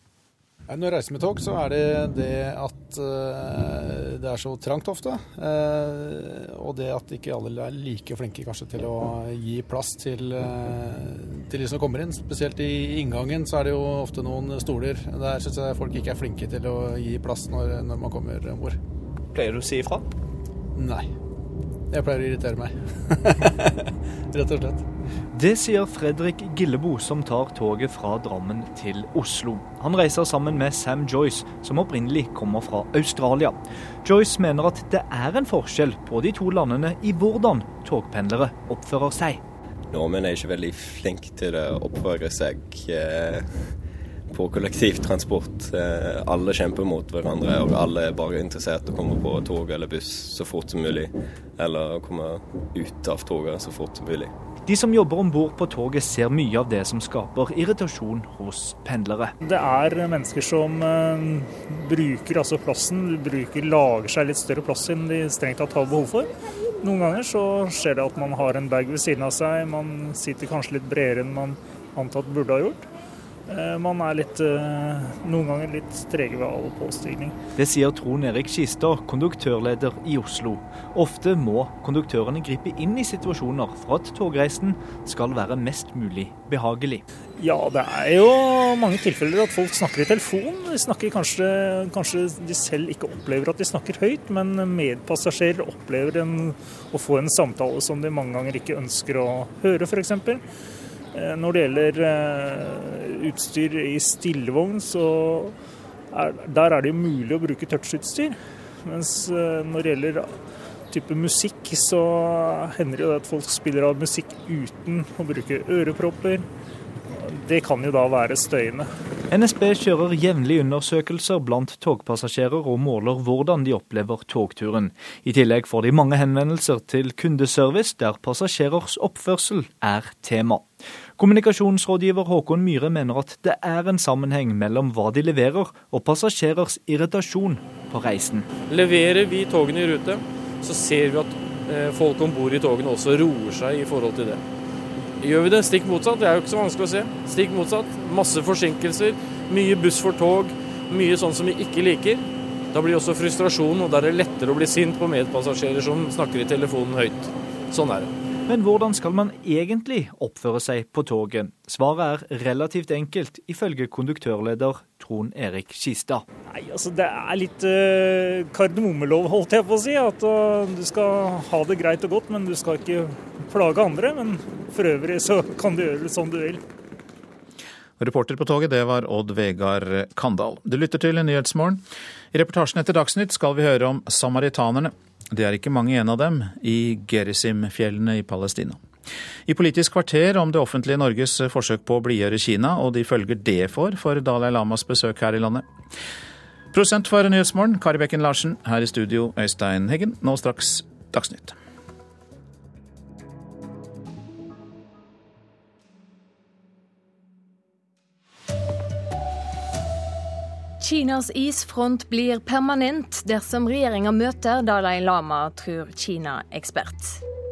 Når jeg reiser med tog, så er det det at uh, det er så trangt ofte. Uh, og det at ikke alle er like flinke kanskje til å gi plass til, uh, til de som kommer inn. Spesielt i inngangen så er det jo ofte noen stoler. Der syns jeg folk ikke er flinke til å gi plass når, når man kommer om bord. Pleier du å si ifra? Nei. Jeg pleier å irritere meg. Rett og slett. Det sier Fredrik Gillebo, som tar toget fra Drammen til Oslo. Han reiser sammen med Sam Joyce, som opprinnelig kommer fra Australia. Joyce mener at det er en forskjell på de to landene i hvordan togpendlere oppfører seg. Nordmenn er ikke veldig flinke til å oppføre seg eh, på kollektivtransport. Eh, alle kjemper mot hverandre, og alle er bare interessert i å komme på tog eller buss så fort som mulig. Eller komme ut av toget så fort som mulig. De som jobber om bord på toget ser mye av det som skaper irritasjon hos pendlere. Det er mennesker som uh, bruker altså plassen, bruker, lager seg litt større plass enn de strengt tatt har behov for. Noen ganger så skjer det at man har en bag ved siden av seg, man sitter kanskje litt bredere enn man antatt burde ha gjort. Eh, man er litt, eh, noen ganger litt trege ved all påstigning. Det sier Trond Erik Skistad, konduktørleder i Oslo. Ofte må konduktørene gripe inn i situasjoner for at togreisen skal være mest mulig behagelig. Ja, det er jo mange tilfeller at folk snakker i telefon. De snakker kanskje, kanskje de selv ikke opplever at de snakker høyt, men medpassasjerer opplever en, å få en samtale som de mange ganger ikke ønsker å høre, f.eks. Eh, når det gjelder eh, utstyr i stillevogn, så er, der er det jo mulig å bruke touchutstyr. Mens eh, når det gjelder type musikk, så hender det at folk spiller av musikk uten å bruke ørepropper. Det kan jo da være støyende. NSB kjører jevnlig undersøkelser blant togpassasjerer og måler hvordan de opplever togturen. I tillegg får de mange henvendelser til kundeservice der passasjerers oppførsel er tema. Kommunikasjonsrådgiver Håkon Myhre mener at det er en sammenheng mellom hva de leverer og passasjerers irritasjon på reisen. Leverer vi togene i rute, så ser vi at eh, folk om bord i togene også roer seg i forhold til det. Gjør vi det stikk motsatt, det er jo ikke så vanskelig å se. Stikk motsatt. Masse forsinkelser, mye buss for tog, mye sånn som vi ikke liker. Da blir også frustrasjon, og da er det lettere å bli sint på medpassasjerer som snakker i telefonen høyt. Sånn er det. Men hvordan skal man egentlig oppføre seg på toget? Svaret er relativt enkelt, ifølge konduktørleder Trond Erik Skistad. Nei, altså Det er litt uh, kardemommelov, holdt jeg på å si. At uh, du skal ha det greit og godt, men du skal ikke plage andre. Men for øvrig så kan du gjøre det som du vil. Reporter på toget, det var Odd Vegard Kandal. Du lytter til Nyhetsmorgen. I reportasjen etter Dagsnytt skal vi høre om samaritanerne. Det er ikke mange igjen av dem i Gerizim-fjellene i Palestina. I Politisk kvarter om det offentlige Norges forsøk på å blidgjøre Kina, og de følger det får for Dalai Lamas besøk her i landet. Prosent for Nyhetsmorgen, Kari Bekken Larsen. Her i studio, Øystein Heggen. Nå straks Dagsnytt. Kinas isfront blir permanent dersom regjeringa møter Dalai Lama, tror Kina-ekspert.